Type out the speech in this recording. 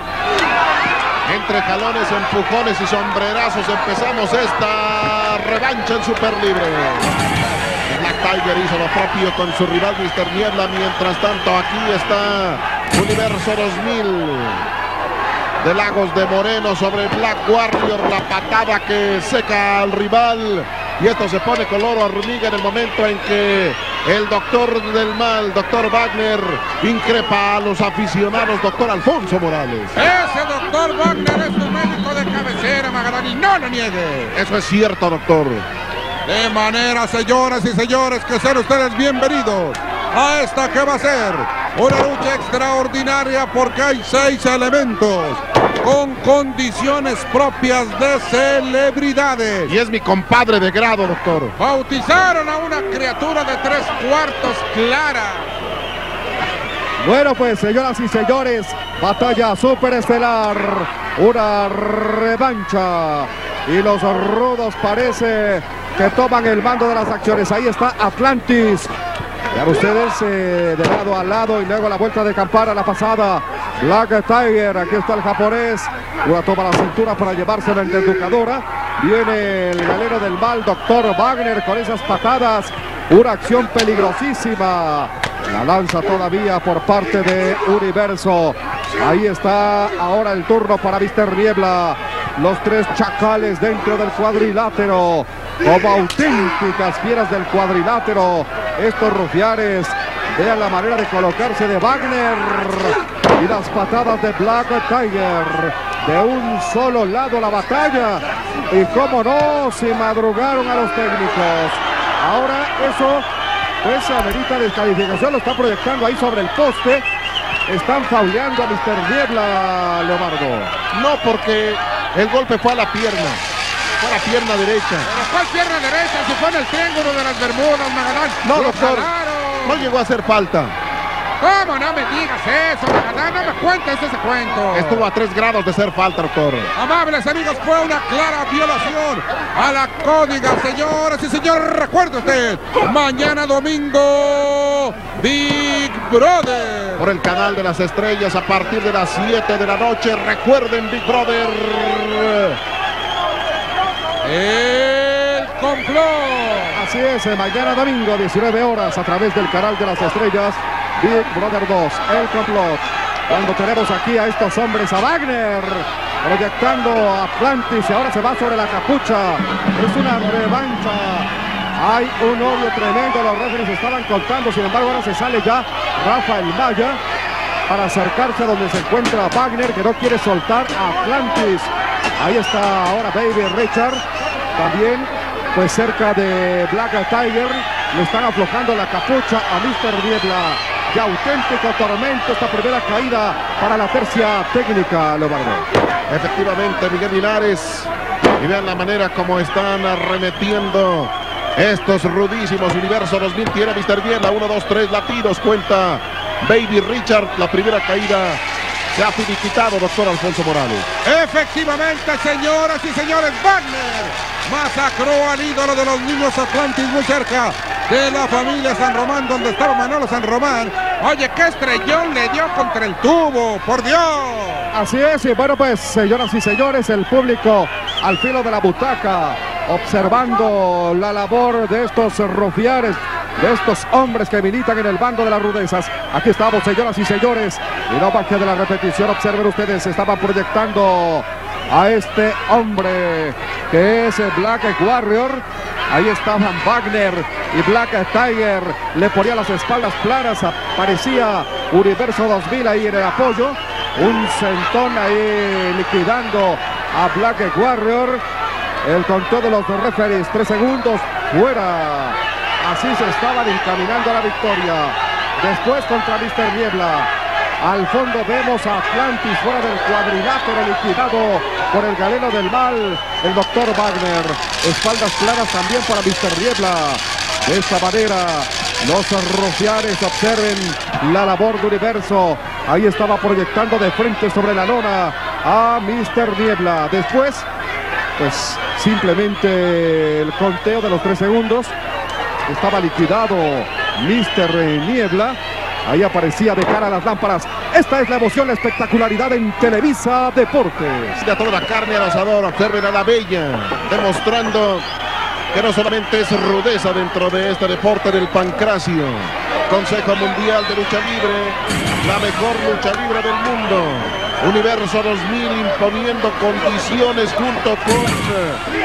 Entre jalones, empujones y sombrerazos empezamos esta revancha en Super Libre. Black Tiger hizo lo propio con su rival Mr. Niebla. Mientras tanto, aquí está Universo 2000 de Lagos de Moreno sobre Black Warrior. La patada que seca al rival. Y esto se pone color hormiga en el momento en que el doctor del mal, doctor Wagner, increpa a los aficionados, doctor Alfonso Morales. Ese doctor Wagner es un médico de cabecera, Magalán, y no lo niegue. Eso es cierto, doctor. De manera, señoras y señores, que sean ustedes bienvenidos a esta que va a ser una lucha extraordinaria porque hay seis elementos con condiciones propias de celebridades. Y es mi compadre de grado, doctor. Bautizaron a una criatura de tres cuartos clara. Bueno, pues señoras y señores, batalla superestelar, una revancha. Y los rudos parece que toman el mando de las acciones. Ahí está Atlantis. Vean ustedes eh, de lado a lado y luego la vuelta de campana, la pasada. Black Tiger, aquí está el japonés. Una toma la cintura para llevársela en educadora. Viene el galero del mal, doctor Wagner, con esas patadas. Una acción peligrosísima. La lanza todavía por parte de Universo. Ahí está ahora el turno para Mister Niebla. Los tres chacales dentro del cuadrilátero. Como auténticas fieras del cuadrilátero. Estos rufianes. Vean la manera de colocarse de Wagner. Y las patadas de Black Tiger. De un solo lado la batalla. Y cómo no, se madrugaron a los técnicos. Ahora eso pues amerita descalificación, lo está proyectando ahí sobre el poste. Están fauleando a Mr. Niebla, Leobardo. No, porque el golpe fue a la pierna. Fue a la pierna derecha. Pero ¿cuál pierna derecha? Si fue en el triángulo de las Bermudas, Magalán. No, Lo doctor. jalaron. No llegó a hacer falta. ¿Cómo no me digas eso? No me cuentes ese cuento. Estuvo a tres grados de ser falta, doctor. Amables amigos, fue una clara violación a la códiga, señoras y señores. Recuerde usted, mañana domingo, Big Brother. Por el canal de las estrellas a partir de las 7 de la noche. Recuerden Big Brother. El complot. Así es, eh, mañana domingo, 19 horas, a través del canal de las estrellas, Big Brother 2, El Complot. Cuando tenemos aquí a estos hombres, a Wagner, proyectando a Atlantis, y ahora se va sobre la capucha. Es una revancha. Hay un odio tremendo, los referees estaban contando, sin embargo ahora se sale ya Rafael Maya para acercarse a donde se encuentra Wagner, que no quiere soltar a Atlantis. Ahí está ahora Baby Richard, también pues cerca de Black Tiger, le están aflojando la capucha a Mr. Niebla. De auténtico tormento esta primera caída para la tercia técnica, Lobardo. Efectivamente, Miguel Linares. Y vean la manera como están arremetiendo estos rudísimos Universo 2000. Tiene Mr. Niebla, 1, 2, 3 latidos. Cuenta Baby Richard. La primera caída se ha finiquitado, doctor Alfonso Morales. Efectivamente, señoras y señores, Wagner masacró al ídolo de los niños Atlantis muy cerca de la familia San Román, donde estaba Manolo San Román. Oye, qué estrellón le dio contra el tubo, por Dios. Así es, y bueno pues señoras y señores, el público al filo de la butaca, observando la labor de estos rufianes, de estos hombres que militan en el bando de las rudezas. Aquí estamos, señoras y señores, y no baje de la repetición, observen ustedes, estaban proyectando a este hombre que es Black Warrior. Ahí estaban Wagner y Black Tiger. Le ponía las espaldas planas. Aparecía Universo 2000 ahí en el apoyo. Un centón ahí liquidando a Black Warrior. El conteo de los referees. Tres segundos fuera. Así se estaban encaminando a la victoria. Después contra Mr. Niebla. Al fondo vemos a Atlantis fuera del cuadrilátero liquidado por el galeno del mal, el doctor Wagner. Espaldas claras también para Mr. Niebla. De esta manera, los rufianes observen la labor de Universo. Ahí estaba proyectando de frente sobre la lona a Mr. Niebla. Después, pues simplemente el conteo de los tres segundos. Estaba liquidado Mr. Niebla. Ahí aparecía de cara a las lámparas. Esta es la emoción, la espectacularidad en Televisa Deportes. Ya toda la carne al asador, observen a la bella, demostrando que no solamente es rudeza dentro de este deporte del pancracio. Consejo Mundial de Lucha Libre, la mejor lucha libre del mundo. Universo 2000 imponiendo condiciones junto con